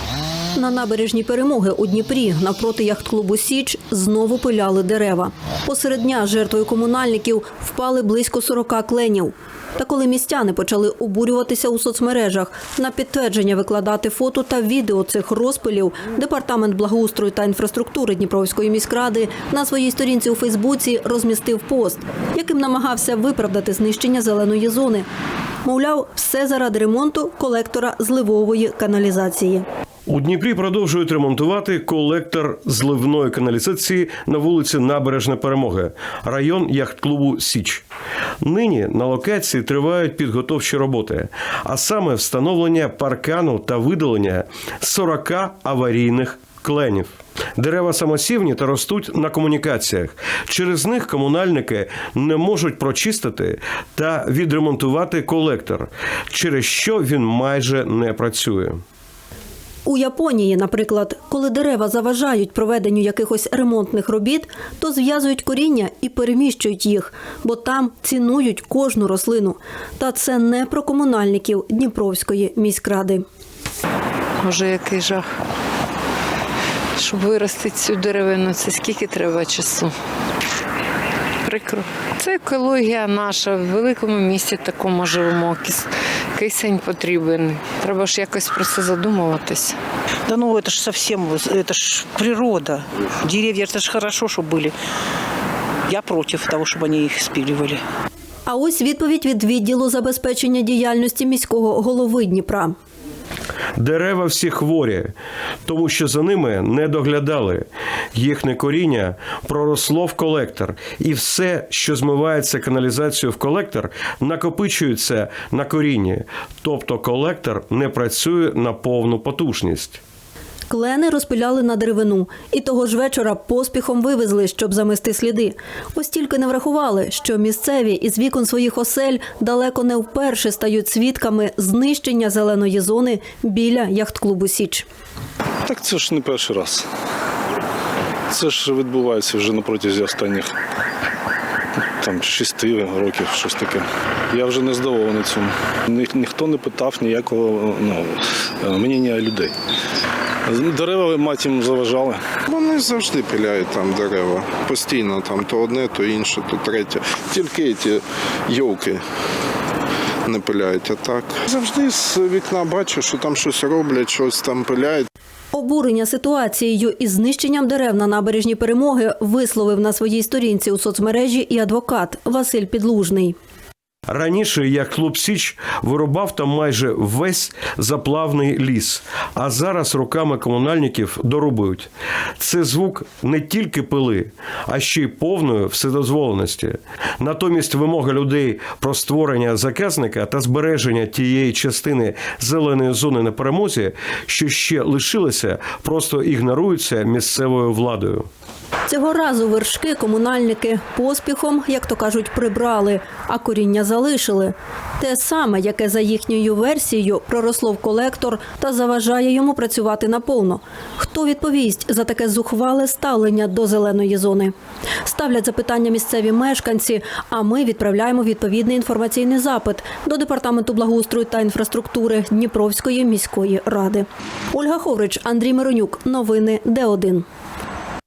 На набережній перемоги у Дніпрі навпроти яхт-клубу Січ знову пиляли дерева. Посеред дня жертвою комунальників впали близько 40 кленів. Та коли містяни почали обурюватися у соцмережах на підтвердження викладати фото та відео цих розпилів, департамент благоустрою та інфраструктури Дніпровської міськради на своїй сторінці у Фейсбуці розмістив пост, яким намагався виправдати знищення зеленої зони. Мовляв, все заради ремонту колектора зливової каналізації. У Дніпрі продовжують ремонтувати колектор зливної каналізації на вулиці Набережна Перемоги, район яхт-клубу Січ. Нині на локації тривають підготовчі роботи, а саме встановлення паркану та видалення 40 аварійних кленів. Дерева самосівні та ростуть на комунікаціях. Через них комунальники не можуть прочистити та відремонтувати колектор, через що він майже не працює. У Японії, наприклад, коли дерева заважають проведенню якихось ремонтних робіт, то зв'язують коріння і переміщують їх, бо там цінують кожну рослину. Та це не про комунальників Дніпровської міськради. Може, який жах. Щоб вирости цю деревину, це скільки треба часу. Прикро. Це екологія наша. В великому місті такому живемо кисень потрібен. Треба ж якось про це задумуватись. Да ну це ж совсем, это ж природа. Деревья, це ж хорошо, що були. Я проти того, щоб вони їх спілювали. А ось відповідь від відділу забезпечення діяльності міського голови Дніпра. Дерева всі хворі, тому що за ними не доглядали. Їхнє коріння проросло в колектор, і все, що змивається каналізацією в колектор, накопичується на корінні. Тобто колектор не працює на повну потужність. Клени розпиляли на деревину і того ж вечора поспіхом вивезли, щоб замести сліди. Ось тільки не врахували, що місцеві із вікон своїх осель далеко не вперше стають свідками знищення зеленої зони біля яхт-клубу Січ. Так це ж не перший раз. Це ж відбувається вже протязі останніх там шести років, щось таке. Я вже не здивований цьому. Ні, ніхто не питав ніякого ну, мнення людей. Дерева мать їм заважали. Вони завжди пиляють там дерева. Постійно там то одне, то інше, то третє. Тільки ті йолки не пиляють, а так. Завжди з вікна бачу, що там щось роблять, щось там пиляють. Обурення ситуацією із знищенням дерев на набережні перемоги висловив на своїй сторінці у соцмережі і адвокат Василь Підлужний. Раніше як клуб Січ вирубав там майже весь заплавний ліс, а зараз руками комунальників дорубують. Це звук не тільки пили, а ще й повної вседозволеності. Натомість вимога людей про створення заказника та збереження тієї частини зеленої зони на перемозі, що ще лишилися, просто ігноруються місцевою владою. Цього разу вершки комунальники поспіхом, як то кажуть, прибрали, а коріння залишили. Те саме, яке за їхньою версією проросло в колектор та заважає йому працювати наповно. Хто відповість за таке зухвале ставлення до зеленої зони? Ставлять запитання місцеві мешканці, а ми відправляємо відповідний інформаційний запит до департаменту благоустрою та інфраструктури Дніпровської міської ради. Ольга Ховрич, Андрій Миронюк. Новини Д1.